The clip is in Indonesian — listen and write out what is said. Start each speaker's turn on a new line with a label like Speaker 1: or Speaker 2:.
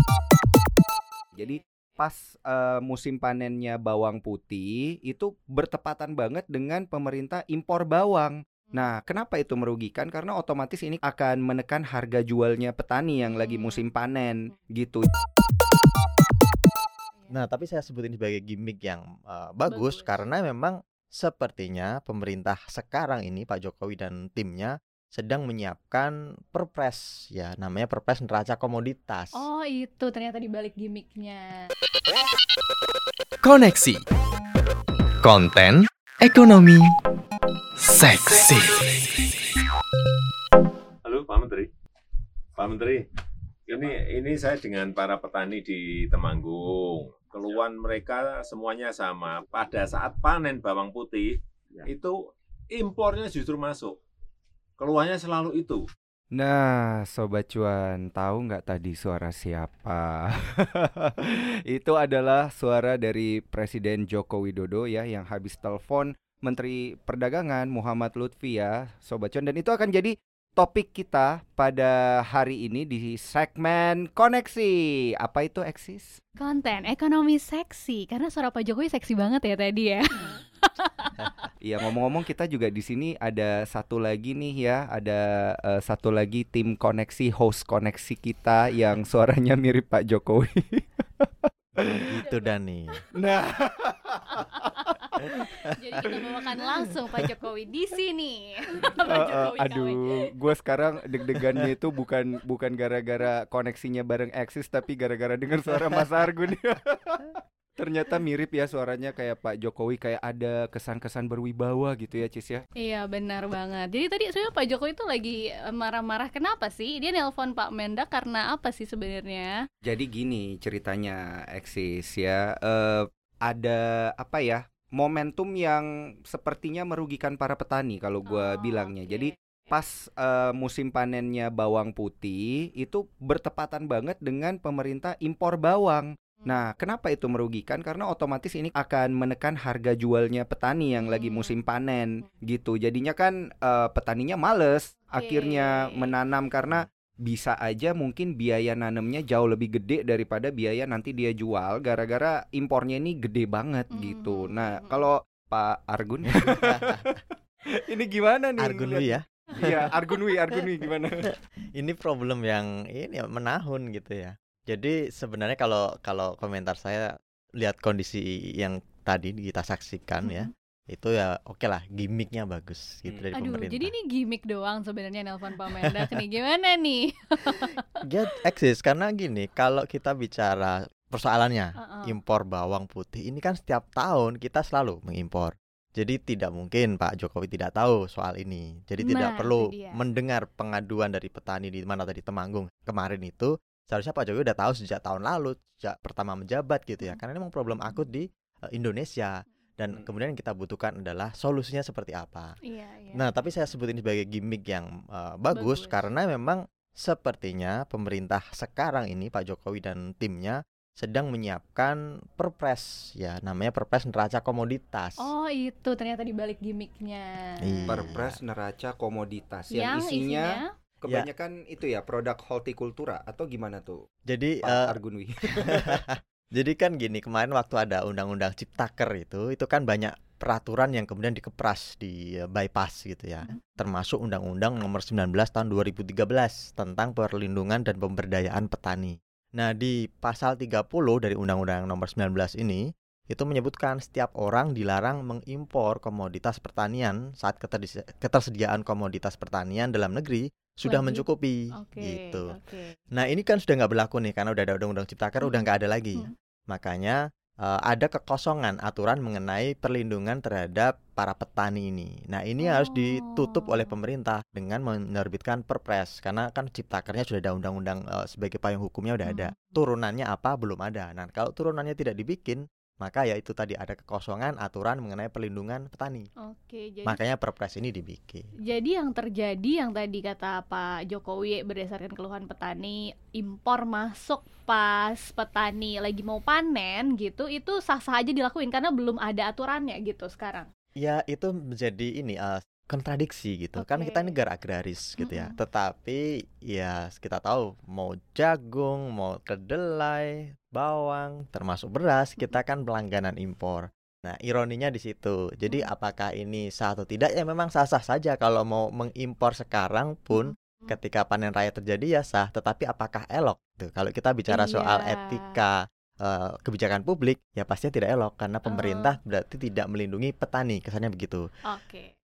Speaker 1: Jadi pas, eee, musim panennya bawang putih itu bertepatan banget dengan pemerintah impor bawang. Nah, kenapa itu merugikan? Karena otomatis ini akan menekan harga jualnya petani yang lagi
Speaker 2: Hmm.
Speaker 1: musim panen gitu.
Speaker 3: Nah, tapi saya sebut ini sebagai gimmick yang, eee, bagus
Speaker 2: Bagus.
Speaker 3: karena memang sepertinya pemerintah sekarang ini Pak Jokowi dan timnya sedang menyiapkan perpres ya, namanya Perpres Neraca Komoditas.
Speaker 2: Oh, itu ternyata di balik gimmicknya.
Speaker 4: Koneksi Konten Ekonomi Seksi
Speaker 5: Halo Pak Menteri. Pak Menteri, ini ini saya dengan para petani di Temanggung. Keluhan mereka semuanya sama. Pada saat panen bawang putih, itu impornya justru masuk. Keluhannya selalu itu.
Speaker 1: Nah, Sobat Cuan, tahu nggak tadi suara siapa? Itu adalah suara dari Presiden Joko Widodo ya yang habis telepon Menteri Perdagangan Muhammad Lutfi ya, Sobat Cuan. Dan itu akan jadi topik kita pada hari ini di segmen koneksi. Apa itu eksis?
Speaker 2: Konten ekonomi seksi karena suara Pak Jokowi seksi banget ya tadi ya.
Speaker 1: Iya ngomong-ngomong kita juga di sini ada satu lagi nih ya, ada eh, satu lagi tim koneksi host koneksi kita yang suaranya mirip Pak Jokowi.
Speaker 3: Gitu Dani.
Speaker 1: Nah,
Speaker 2: Jadi kita bawakan langsung Pak Jokowi di sini. Pak Jokowi KW.
Speaker 1: aduh, gue sekarang deg-degannya itu bukan bukan gara-gara koneksinya bareng Eksis tapi gara-gara dengar suara Mas Argun. Ternyata mirip ya suaranya kayak Pak Jokowi kayak ada kesan-kesan berwibawa gitu ya Cis ya.
Speaker 2: Iya benar banget. Jadi tadi sebenarnya Pak Jokowi itu lagi eh, marah-marah kenapa sih? Dia nelpon Pak Mendak karena apa sih sebenarnya?
Speaker 1: Jadi gini ceritanya Eksis ya eh, ada apa ya momentum yang sepertinya merugikan para petani kalau gua
Speaker 2: Oh,
Speaker 1: bilangnya.
Speaker 2: oke.
Speaker 1: Jadi pas eh, musim panennya bawang putih itu bertepatan banget dengan pemerintah impor bawang. Nah, kenapa itu merugikan? Karena otomatis ini akan menekan harga jualnya petani yang lagi
Speaker 2: Hmm.
Speaker 1: musim panen gitu. Jadinya kan eh, petaninya males akhirnya
Speaker 2: Oke.
Speaker 1: menanam karena bisa aja mungkin biaya nanamnya jauh lebih gede daripada biaya nanti dia jual gara-gara impornya ini gede banget gitu.
Speaker 2: Hmm,
Speaker 1: Nah,
Speaker 2: hmm,
Speaker 1: kalau Pak Argun ini gimana nih?
Speaker 3: Argunwi ya.
Speaker 1: Iya, Argunwi, Argunwi gimana?
Speaker 3: Ini problem yang ini menahun gitu ya. Jadi sebenarnya kalau kalau komentar saya lihat kondisi yang tadi kita saksikan ya, itu ya oke lah gimmicknya bagus gitu
Speaker 1: Hmm.
Speaker 3: dari
Speaker 2: Aduh,
Speaker 3: pemerintah.
Speaker 2: jadi ini gimmick doang sebenarnya nelpon Pak Mendak nih. Gimana nih?
Speaker 3: Get eksis karena gini, kalau kita bicara persoalannya
Speaker 2: Heeh.
Speaker 3: impor bawang putih ini kan setiap tahun kita selalu mengimpor. Jadi tidak mungkin Pak Jokowi tidak tahu soal ini. Jadi
Speaker 2: Nah,
Speaker 3: tidak perlu mendengar pengaduan dari petani di mana tadi Temanggung kemarin itu. Seharusnya Pak Jokowi udah tahu sejak tahun lalu, sejak pertama menjabat gitu ya.
Speaker 2: Hmm.
Speaker 3: Karena ini memang problem akut di eh, Indonesia dan
Speaker 1: Hmm.
Speaker 3: kemudian yang kita butuhkan adalah solusinya seperti apa.
Speaker 2: Iya, iya.
Speaker 3: Nah, tapi saya sebut ini sebagai gimmick yang eh, bagus,
Speaker 2: Bagus.
Speaker 3: karena memang sepertinya pemerintah sekarang ini Pak Jokowi dan timnya sedang menyiapkan perpres ya, namanya Perpres Neraca Komoditas.
Speaker 2: Oh, itu ternyata di balik gimmicknya.
Speaker 3: Iya.
Speaker 1: Perpres neraca komoditas yang,
Speaker 2: Yang
Speaker 1: isinya,
Speaker 2: isinya
Speaker 1: kebanyakan itu ya produk hortikultura atau gimana tuh
Speaker 3: Jadi
Speaker 1: Pak
Speaker 3: eh,
Speaker 1: Argunwi?
Speaker 3: jadi kan gini, kemarin waktu ada undang-undang Ciptaker itu, itu kan banyak peraturan yang kemudian dikepras di eh, bypass gitu ya. Termasuk Undang-Undang Nomor 19 Tahun 2013 tentang perlindungan dan pemberdayaan petani. Nah, di pasal 30 dari Undang-Undang Nomor 19 ini itu menyebutkan setiap orang dilarang mengimpor komoditas pertanian saat ketersediaan komoditas pertanian dalam negeri sudah
Speaker 2: Wajib.
Speaker 3: mencukupi
Speaker 2: Oke,
Speaker 3: gitu.
Speaker 2: oke.
Speaker 3: Nah, ini kan sudah nggak berlaku nih karena udah ada Undang-Undang Ciptaker udah
Speaker 2: Hmm.
Speaker 3: nggak ada lagi.
Speaker 2: Hmm.
Speaker 3: Makanya eh, ada kekosongan aturan mengenai perlindungan terhadap para petani ini. Nah, ini harus ditutup oleh
Speaker 2: Oh.
Speaker 3: pemerintah dengan menerbitkan perpres karena kan ciptakernya sudah ada undang-undang eh, sebagai payung hukumnya udah ada.
Speaker 2: Hmm.
Speaker 3: Turunannya apa belum ada. Nah, kalau turunannya tidak dibikin maka ya itu tadi ada kekosongan aturan mengenai perlindungan petani.
Speaker 2: Oke, jadi
Speaker 3: Makanya Perpres ini dibikin.
Speaker 2: Jadi yang terjadi yang tadi kata Pak Jokowi berdasarkan keluhan petani impor masuk pas petani lagi mau panen gitu itu sah-sah aja dilakuin karena belum ada aturannya gitu sekarang.
Speaker 3: Ya itu menjadi ini eh, kontradiksi gitu. Kan kita
Speaker 2: Oke.
Speaker 3: negara agraris gitu ya. Tetapi ya kita tahu mau jagung, mau kedelai, bawang, termasuk beras, kita kan pelangganan impor. Nah, ironinya di situ. Jadi
Speaker 2: Mm.
Speaker 3: apakah ini sah atau tidak? Ya memang sah-sah saja kalau mau mengimpor sekarang pun
Speaker 2: Mm.
Speaker 3: ketika panen raya terjadi ya sah, tetapi apakah elok? Tuh, kalau kita bicara soal
Speaker 2: Iya.
Speaker 3: etika eh, kebijakan publik, ya pastinya tidak elok karena pemerintah berarti tidak melindungi petani, kesannya begitu.
Speaker 2: Oke.